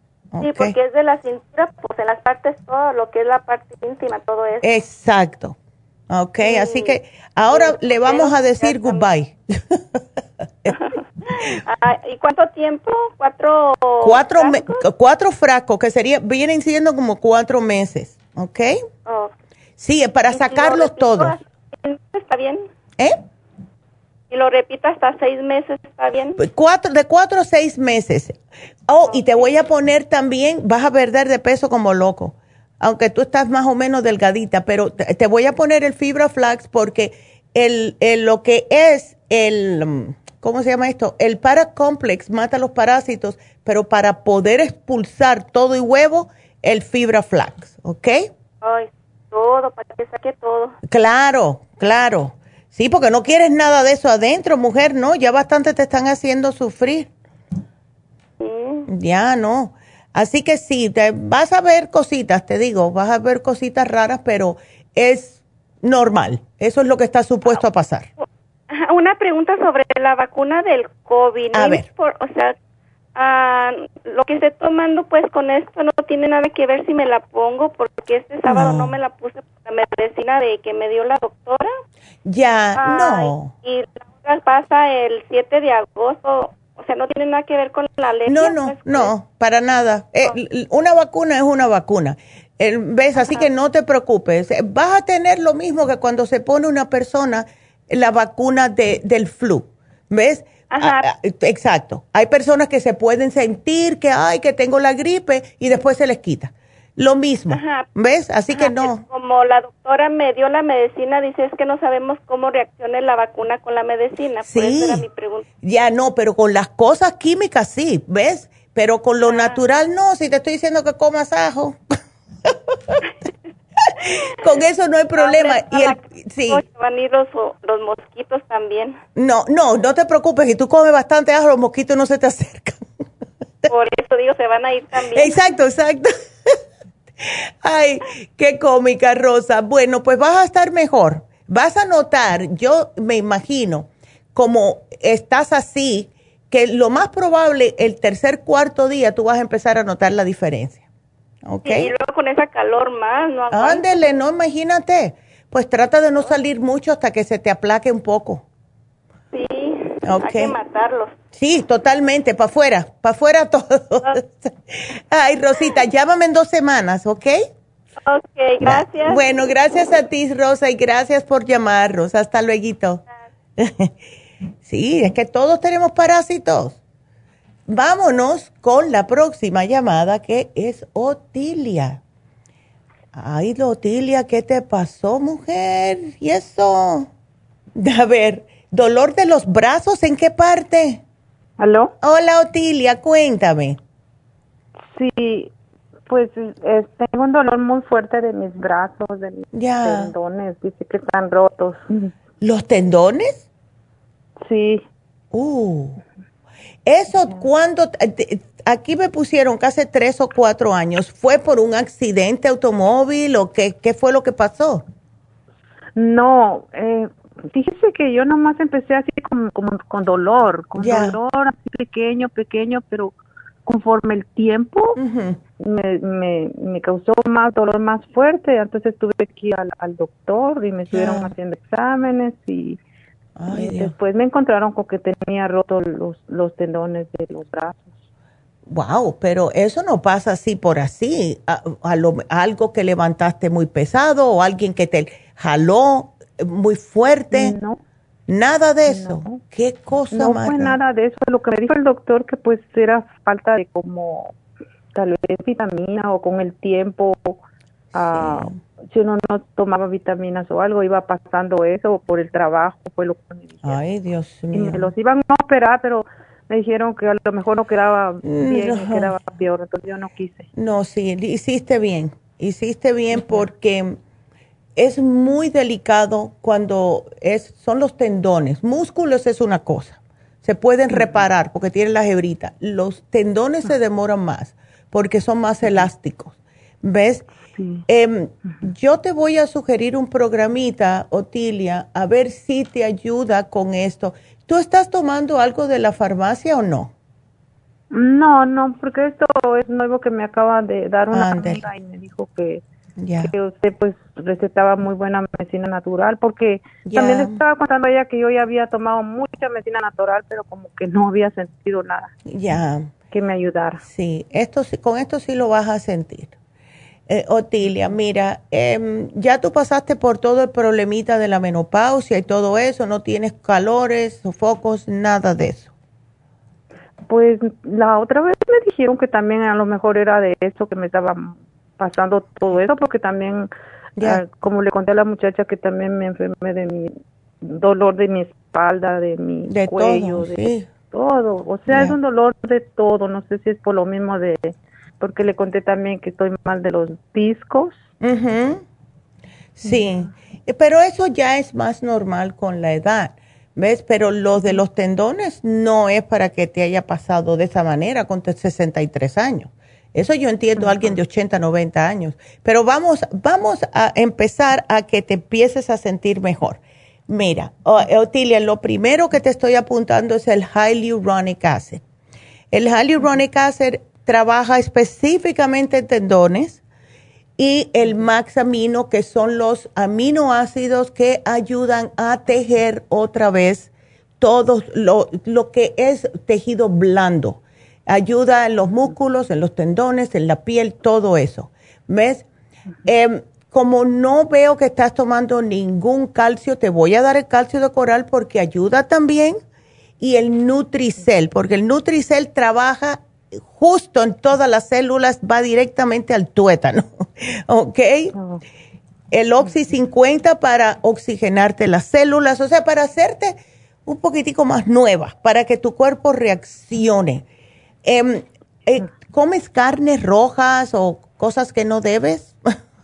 Sí, porque es de la cintura, pues en las partes, todo lo que es la parte íntima, todo eso. Exacto. Ok, así que ahora le vamos a decir goodbye. Ah, ¿Y cuánto tiempo? ¿Cuatro cuatro frascos? cuatro frascos, que sería, vienen siendo como cuatro meses, ¿ok? Oh. Sí, para sacarlos todos. ¿Está bien? ¿Eh? Y lo repito hasta seis meses, ¿está bien? Cuatro, de cuatro a seis meses. Oh, y te voy a poner también, vas a perder de peso como loco, aunque tú estás más o menos delgadita, pero te, voy a poner el fibra flax porque el, lo que es el, ¿cómo se llama esto? El paracomplex mata los parásitos, pero para poder expulsar todo y huevo, el fibra flax, ¿ok? Ay, todo, para que saque todo. Claro, claro. Sí, porque no quieres nada de eso adentro, mujer, ¿no? Ya bastante te están haciendo sufrir. Ya, no. Así que sí, te, vas a ver cositas, te digo, vas a ver cositas raras, pero es normal. Eso es lo que está supuesto a pasar. Una pregunta sobre la vacuna del COVID. A ver. o sea, Ah, lo que estoy tomando pues con esto no tiene nada que ver si me la pongo porque este sábado no, me la puse por la medicina de que me dio la doctora. Ya, no. Y la pasa el 7 de agosto, o sea, no tiene nada que ver con la alergia. No, no, pues, no, para nada. Eh, una vacuna es una vacuna. ¿Ves? Así que no te preocupes. Vas a tener lo mismo que cuando se pone una persona la vacuna de, del flu. ¿Ves? Ajá. Ah, ah, exacto. Hay personas que se pueden sentir que, ay, que tengo la gripe y después se les quita. Lo mismo, ¿ves? Así que no. Como la doctora me dio la medicina, dice es que no sabemos cómo reaccione la vacuna con la medicina. Sí. era mi pregunta. Ya no, pero con las cosas químicas sí, ¿ves? Pero con lo natural no, si te estoy diciendo que comas ajo. Con eso no hay problema. y el, sí. Van a ir los, mosquitos también. No, no, no te preocupes. Si tú comes bastante ajo, los mosquitos no se te acercan. Por eso digo, se van a ir también. Exacto, exacto. Ay, qué cómica, Rosa. Bueno, pues vas a estar mejor. Vas a notar, yo me imagino, como estás así, que lo más probable el tercer, cuarto día tú vas a empezar a notar la diferencia. Okay. y luego con esa calor más, ¿no? Ándele, no, imagínate. Pues trata de no salir mucho hasta que se te aplaque un poco. Sí, hay que matarlos. Sí, totalmente, para afuera, para afuera todo. Ay, Rosita, llámame en dos semanas, ¿ok? Ok, gracias. Bueno, gracias a ti, Rosa, y gracias por llamarnos. Hasta luego. sí, es que todos tenemos parásitos. Vámonos con la próxima llamada que es Otilia. Ay, Otilia, ¿qué te pasó, mujer? ¿Y eso? A ver, ¿dolor de los brazos en qué parte? ¿Aló? Hola, Otilia, cuéntame. Sí, pues tengo un dolor muy fuerte de mis brazos, de mis tendones, dice que están rotos. ¿Los tendones? Sí. Uh. Eso cuando, aquí me pusieron casi tres o cuatro años, ¿fue por un accidente automóvil o qué, qué fue lo que pasó? No, eh, fíjese que yo nomás empecé así como, con dolor, con dolor así pequeño, pequeño, pero conforme el tiempo me, me, me, causó más dolor más fuerte, entonces tuve que ir al, doctor y me estuvieron haciendo exámenes y después me encontraron con que tenía roto los, los tendones de los brazos. Wow, pero eso no pasa así por así. A, algo que levantaste muy pesado o alguien que te jaló muy fuerte. No. Nada de eso. Qué cosa No fue nada de eso. Lo que me dijo el doctor que pues era falta de como tal vez vitamina o con el tiempo. Ah, si uno no tomaba vitaminas o algo, iba pasando eso por el trabajo, fue lo que me dijeron. Ay, Dios mío. Y me los iban a operar, pero me dijeron que a lo mejor no quedaba bien, quedaba peor, entonces yo no quise. No, sí, hiciste bien, hiciste bien porque es muy delicado cuando es, son los tendones. Músculos es una cosa, se pueden reparar porque tienen la hebrita. Los tendones se demoran más porque son más elásticos. ¿Ves? Em, yo te voy a sugerir un programita, Otilia, a ver si te ayuda con esto. ¿Tú estás tomando algo de la farmacia o no? No, no, porque esto es nuevo que me acaba de dar una amiga y me dijo que, usted pues recetaba muy buena medicina natural, porque también le estaba contando a ella que yo ya había tomado mucha medicina natural, pero como que no había sentido nada. Ya. Que me ayudara. Sí, esto, con esto sí lo vas a sentir. Eh, Otilia, mira, em, ya tú pasaste por todo el problemita de la menopausia y todo eso, no tienes calores, sofocos, nada de eso. Pues la otra vez me dijeron que también a lo mejor era de eso que me estaba pasando todo eso, porque también, ah, como le conté a la muchacha, que también me enfermé de mi dolor de mi espalda, de mi cuello, de todo. O sea, es un dolor de todo. No sé si es por lo mismo de, porque le conté también que estoy mal de los discos. Sí, pero eso ya es más normal con la edad. ¿Ves? Pero los de los tendones no es para que te haya pasado de esa manera con 63 años. Eso yo entiendo a alguien de 80, 90 años. Pero vamos, vamos a empezar a que te empieces a sentir mejor. Mira, Otilia, lo primero que te estoy apuntando es el hyaluronic acid. El hyaluronic acid trabaja específicamente en tendones y el maxamino, que son los aminoácidos que ayudan a tejer otra vez todo lo, que es tejido blando. Ayuda en los músculos, en los tendones, en la piel, todo eso. ¿Ves? Em, como no veo que estás tomando ningún calcio, te voy a dar el calcio de coral porque ayuda también y el Nutricel, porque el Nutricel trabaja justo en todas las células, va directamente al tuétano, ¿ok? Oh. El Oxy 50 para oxigenarte las células, o sea, para hacerte un poquitico más nueva, para que tu cuerpo reaccione. Em, eh, ¿Comes carnes rojas o cosas que no debes?